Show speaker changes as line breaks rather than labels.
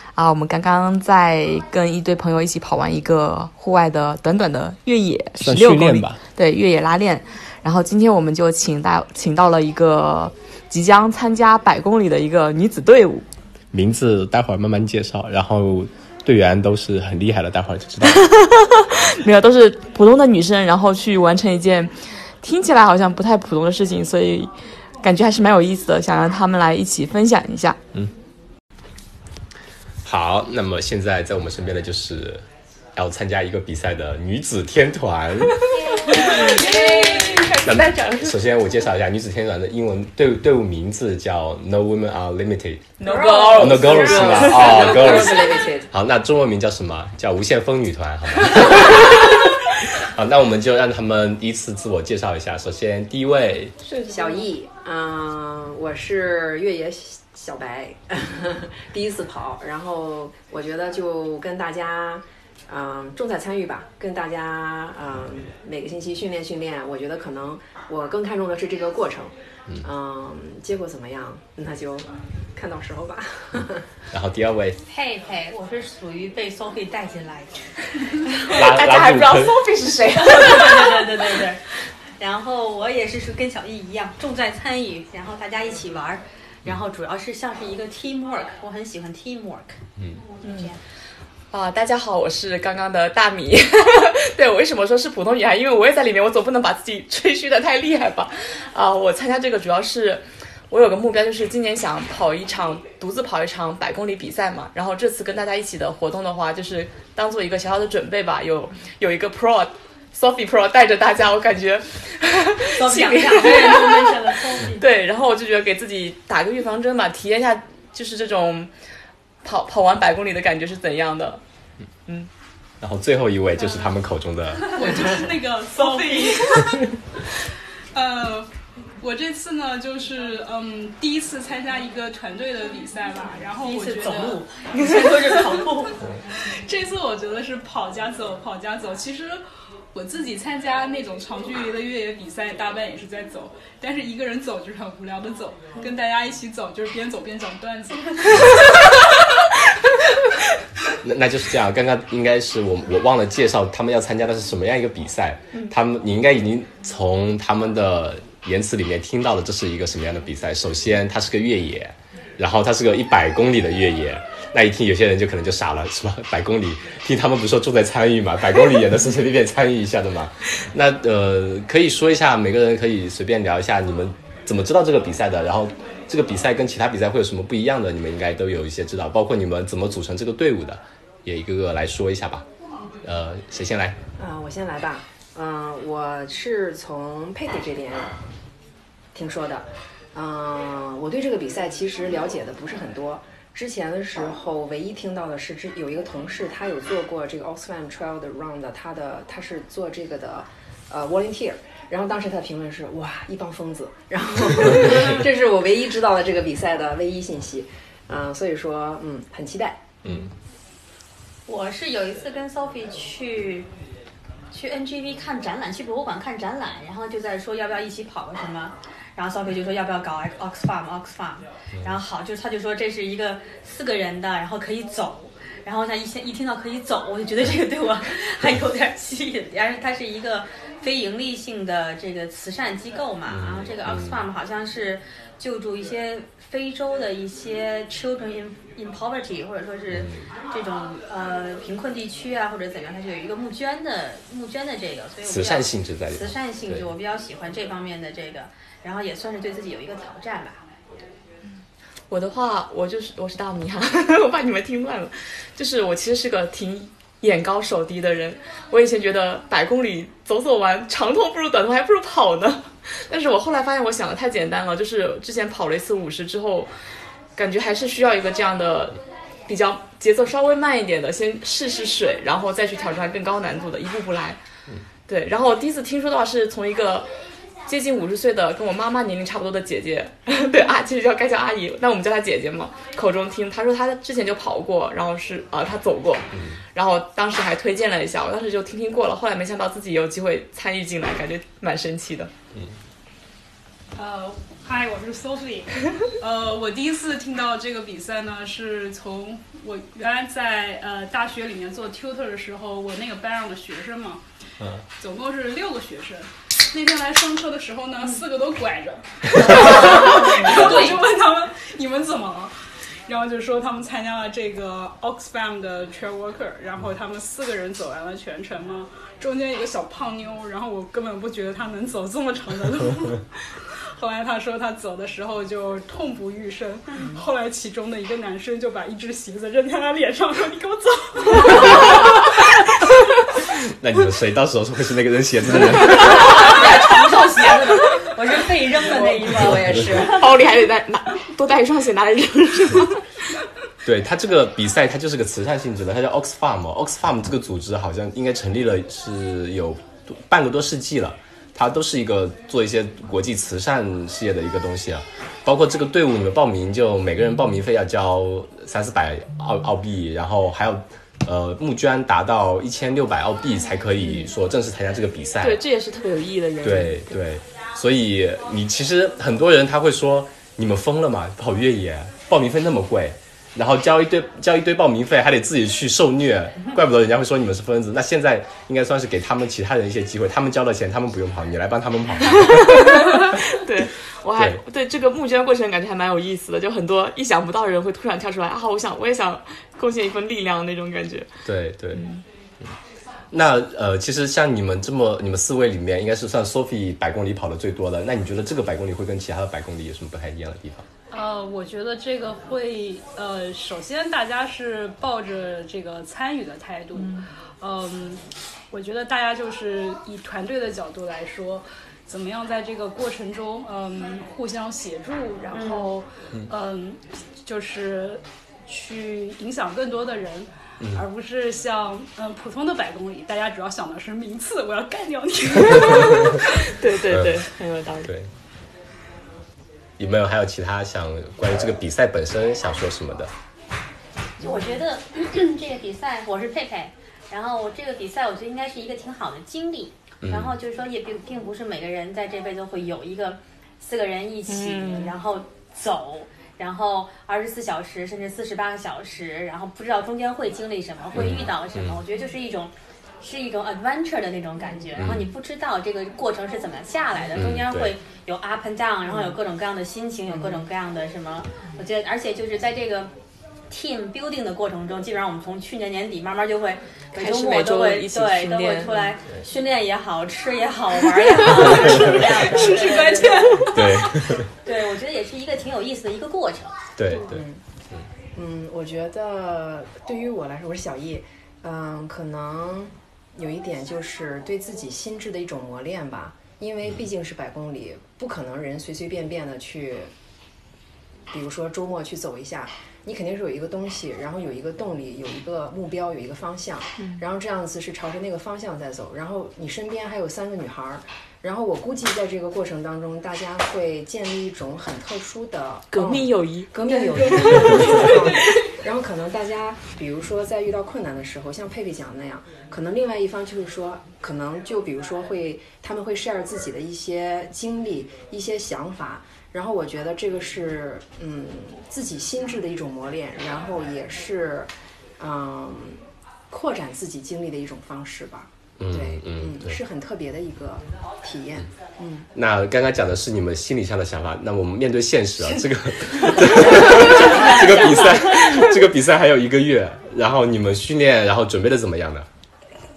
啊。我们刚刚在跟一堆朋友一起跑完一个户外的短短的越野，十
算
六
训
公里
练，吧，
对越野拉练。然后今天我们就请大请到了一个即将参加百公里的一个女子队伍，
名字待会儿慢慢介绍。然后队员都是很厉害的，待会儿就知道。
没有都是普通的女生，然后去完成一件听起来好像不太普通的事情，所以感觉还是蛮有意思的，想让他们来一起分享一下。
好，那么现在在我们身边的就是要参加一个比赛的女子天 团。那么，首先我介绍一下女子天团的英文队伍队伍名字叫 No Women Are Limited。
No
Oh, no girls 是吗？ 哦
Girls
，girls。
Limited
好，那中文名叫什么？叫无限风女团，好 吗？好，那我们就让他们依次自我介绍一下。首先，第一位
小易，嗯、我是越野小小白， 第一次跑，然后我觉得就跟大家。嗯，重在参与吧，跟大家嗯每个星期训练训练。我觉得可能我更看重的是这个过程，嗯，结果怎么样，那就看到时候吧。
然后第二位
佩佩，我是属于被 Sophie 带进来的，
拉拉入坑，
Sophie 是谁。
对对对对对。然后我也是是跟小易一样，重在参与，然后大家一起玩儿，然后主要是像是一个 teamwork，我很喜欢 teamwork。
嗯
这样，
啊，大家好，我是刚刚的大米。 对我为什么说是普通女啊孩？因为我也在里面，我总不能把自己吹嘘的太厉害吧？啊，我参加这个主要是我有个目标，就是今年想跑一场独自跑一场百公里比赛嘛。然后这次跟大家一起的活动的话，就是当做一个小小的准备吧。有有一个 Pro Sophie Pro 带着大家，我感觉
都
心
想
里
想， 对，都闷上了 Sophie。
对，然后我就觉得给自己打个预防针吧，体验一下就是这种跑跑完百公里的感觉是怎样的。
然后最后一位就是他们口中的
我就是那个 Sophie。呃，我这次呢，就是嗯，第一次参加一个团队的比赛吧。然后
第一
我觉
次
得
走路，以前都是跑步。
这次我觉得是跑加走，跑加走。其实我自己参加那种长距离的越野比赛，大半也是在走，但是一个人走就是很无聊的走，跟大家一起走就是边走边讲段子。
那那就是这样。刚刚应该是我我忘了介绍他们要参加的是什么样一个比赛。他们你应该已经从他们的言辞里面听到了这是一个什么样的比赛。首先，它是个越野，然后它是个一百公里的越野。那一听有些人就可能就傻了，是吧？百公里，听他们不是说重在参与嘛，百公里也能随随便便参与一下的嘛。那呃，可以说一下，每个人可以随便聊一下你们怎么知道这个比赛的，然后这个比赛跟其他比赛会有什么不一样的？你们应该都有一些知道，包括你们怎么组成这个队伍的，也一个个来说一下吧。呃，谁先来？
啊、我先来吧。嗯、我是从佩佩这边听说的。嗯、我对这个比赛其实了解的不是很多。之前的时候，唯一听到的是之有一个同事，他有做过这个 Oxfam Trail 的 Round，的他的他是做这个的呃 volunteer。然后当时他的评论是哇，一帮疯子。然后这是我唯一知道的这个比赛的唯一信息。嗯、所以说嗯，很期待。
嗯，
我是有一次跟 Sophie 去去 NGV 看展览，去博物馆看展览，然后就在说要不要一起跑个什么，然后 Sophie 就说要不要搞 Oxfam Oxfam，然后好，就是他就说这是一个四个人的，然后可以走。然后呢，一先一听到可以走，我就觉得这个对我还有点吸引。然后它是一个非盈利性的这个慈善机构嘛，然后这个 Oxfam 好像是救助一些非洲的一些 children in in poverty，或者说是这种呃贫困地区啊，或者怎样，它是有一个募捐的募捐的这个，所以我比较
慈善性质在里面。
慈善性质，
对
我比较喜欢这方面的这个，然后也算是对自己有一个挑战吧。
我的话，我就是我是大米哈， 我怕你们听乱了。就是我其实是个挺眼高手低的人，我以前觉得百公里走走完，长痛不如短痛，还不如跑呢。 但是我后来发现，我想的太简单了。就是之前跑了一次五十之后，感觉还是需要一个这样的比较节奏稍微慢一点的，先试试水，然后再去挑战更高难度的，一步步来。对，然后我第一次听说的话是从一个接近五十岁的跟我妈妈年龄差不多的姐姐， 对啊，其实叫该叫阿姨，那我们叫她姐姐嘛。口中听她说她之前就跑过，然后是啊、呃、她走过，
嗯
然后当时还推荐了一下，我当时就 听听过了，后来没想到自己有机会参与进来，感觉蛮神奇的。
呃，嗨，我是 Sophie。呃，我第一次听到这个比赛呢，是从我原来在呃大学里面做 tutor 的时候，我那个班上的学生嘛，
嗯，
总共是六个学生。那天来上课的时候呢，四个都拐着，然后我就问他们你们怎么了，然后就说他们参加了这个 Oxfam 的 Trail Walker，然后他们四个人走完了全程嘛，中间有个小胖妞，然后我根本不觉得她能走这么长的路。 后来他说他走的时候就痛不欲生，后来其中的一个男生就把一只鞋子扔在他脸上，说：“你给我走。”
那你们谁到时候会是那个扔鞋子的人？
承受鞋子的，我是被扔的那一个。
我也是，
包里还得带拿多带一双鞋拿来扔，
对他这个比赛，它就是个慈善性质的，它叫 Oxfam 哦。Oxfam 这个组织好像应该成立了是有多半个多世纪了，它都是一个做一些国际慈善事业的一个东西啊。包括这个队伍，你们报名就每个人报名费要交三四百澳澳币，然后还有呃募捐达到一千六百澳币才可以说正式参加这个比赛。
对，这也是特别有意义的人。，
对对，所以你其实很多人他会说，你们疯了嘛，跑越野，报名费那么贵，然后交一堆交一堆报名费，还得自己去受虐，怪不得人家会说你们是疯子。那现在应该算是给他们其他人一些机会，他们交了钱，他们不用跑，你来帮他们跑。
对我还对这个募捐过程感觉还蛮有意思的，就很多意想不到的人会突然跳出来啊，我想我也想贡献一份力量那种感觉。
对对。嗯那呃，其实像你们这么，你们四位里面应该是算 Sophie 百公里跑的最多的。那你觉得这个百公里会跟其他的百公里有什么不太一样的地方？
呃，我觉得这个会，呃，首先大家是抱着这个参与的态度，嗯、我觉得大家就是以团队的角度来说，怎么样在这个过程中，嗯，互相协助，然后，嗯，就是去影响更多的人。而不是像嗯普通的百公里，大家主要想的是名次，我要干掉你。
对对对
嗯，
很有道 理。
对，有没有还有其他想关于这个比赛本身想说什么的？
就我觉得 这个比赛，我是佩佩，然后我这个比赛，我觉得应该是一个挺好的经历。
嗯
然后就是说，也并并不是每个人在这辈子会有一个四个人一起，
嗯
然后走，然后二十四小时甚至四十八个小时，然后不知道中间会经历什么，会遇到什么。
嗯
我觉得就是一种。是一种 adventure 的那种感觉，然后你不知道这个过程是怎么下来的，
嗯
中间
对嗯
会有 up and down，然后有各种各样的心情，有各种各样的什么。我觉得，而且就是在这个 team building 的过程中，基本上我们从去年年底慢慢就会每周
开
末都
始每周
会
一起
对
训
都
练嗯
会出来训练也好，吃也好，玩儿也 好，就是这样的
是是关键。
对
对，我觉得也是一个挺有意思的一个过程。
对对，
嗯，我觉得对于我来说，我是小易，嗯，可能有一点就是对自己心智的一种磨练吧，因为毕竟是百公里，不可能人随随便便的去，比如说周末去走一下，你肯定是有一个东西，然后有一个动力，有一个目标，有一个方向，
嗯
然后这样子是朝着那个方向在走，然后你身边还有三个女孩儿。然后我估计在这个过程当中，大家会建立一种很特殊的
革命友谊，
革命友谊。然后可能大家，比如说在遇到困难的时候，像佩佩讲的那样，可能另外一方就是说，可能就比如说会，他们会 share 自己的一些经历、一些想法。然后我觉得这个是，嗯，自己心智的一种磨练，然后也是，嗯，扩展自己经历的一种方式吧。对
嗯，嗯
嗯，
对。
是很特别的一个体验。
那刚刚讲的是你们心理上的想法，那我们面对现实啊，这个这个比赛，这个比赛还有一个月，然后你们训练，然后准备的怎么样呢？